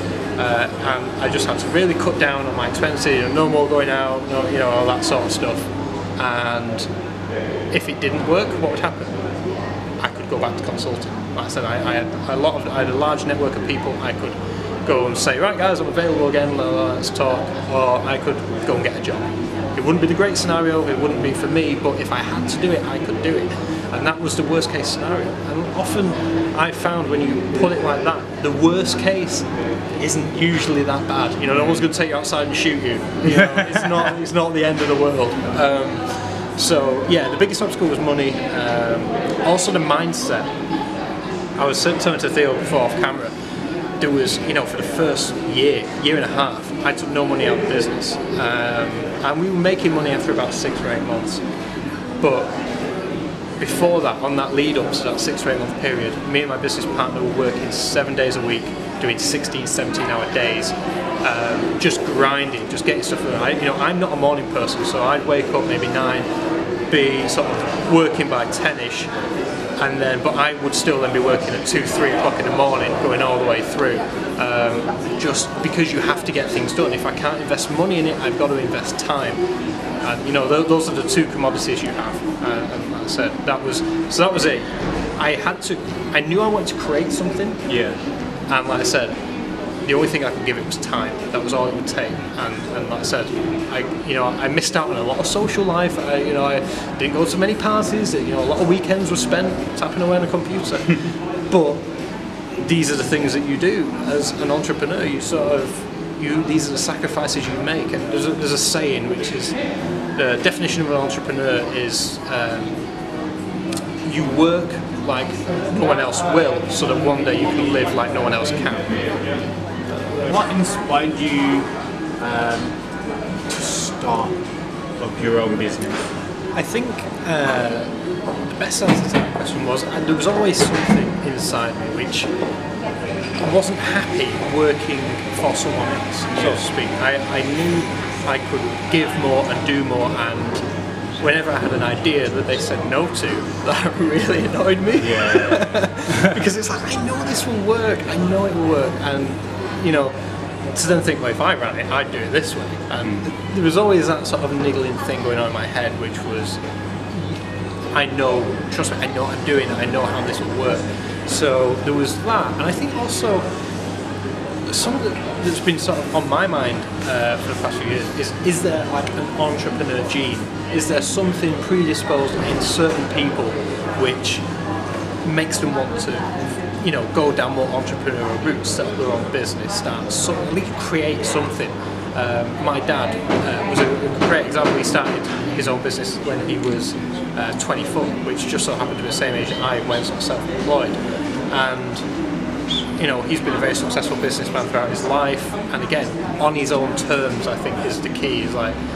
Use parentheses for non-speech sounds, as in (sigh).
uh, and I just had to really cut down on my expenses, you know, no more going out, no, you know, all that sort of stuff. And if it didn't work, what would happen? I could go back to consulting. Like I said, I, I, had a lot of, I had a large network of people. I could go and say, right, guys, I'm available again. Let's talk. Or I could go and get a job. It wouldn't be the great scenario. It wouldn't be for me. But if I had to do it, I could do it and that was the worst case scenario. And often I found when you put it like that, the worst case isn't usually that bad. You know, no one's going to take you outside and shoot you. you know, (laughs) it's not it's not the end of the world. Um, so yeah, the biggest obstacle was money. Um, also the mindset. I was telling to Theo before off camera. There was, you know, for the first year, year and a half, I took no money out of the business, um, and we were making money after about six or eight months. But before that, on that lead up to that six or eight month period, me and my business partner were working seven days a week, doing 16, 17 hour days, um, just grinding, just getting stuff done. I, you know, I'm not a morning person, so I'd wake up maybe nine, be sort of working by 10ish, and then, but I would still then be working at two, three o'clock in the morning, going all the way through. Um, just because you have to get things done. If I can't invest money in it, I've got to invest time. And you know, those are the two commodities you have. Uh, and like I said, that was so that was it. I had to. I knew I wanted to create something. Yeah. And like I said, the only thing I could give it was time. That was all it would take. And, and like I said, I you know I missed out on a lot of social life. I, you know I didn't go to many parties. You know a lot of weekends were spent tapping away on a computer. (laughs) but these are the things that you do as an entrepreneur. You sort of you these are the sacrifices you make. And there's a, there's a saying which is the definition of an entrepreneur is um, you work like no one else will, so that one day you can live like no one else can. What inspired you um, to start up your own business? I think uh, the best answer to that question was uh, there was always something inside me which I wasn't happy working for someone else, so to speak. I, I knew I could give more and do more and whenever I had an idea that they said no to, (laughs) that really annoyed me. Yeah. (laughs) because it's like, I know this will work, I know it will work, and you know, to then think, well, if I ran it, I'd do it this way. And there was always that sort of niggling thing going on in my head, which was, I know, trust me, I know what I'm doing, I know how this will work. So there was that, and I think also something that's been sort of on my mind uh, for the past few years is: is there like an entrepreneur gene? Is there something predisposed in certain people which makes them want to you know, go down more entrepreneurial routes, set up their own business, start so, at least create something. Um, my dad uh, was a great example. He started his own business when he was uh, 24, which just so happened to be the same age I went self-employed. And you know, he's been a very successful businessman throughout his life. And again, on his own terms, I think is the key. Is like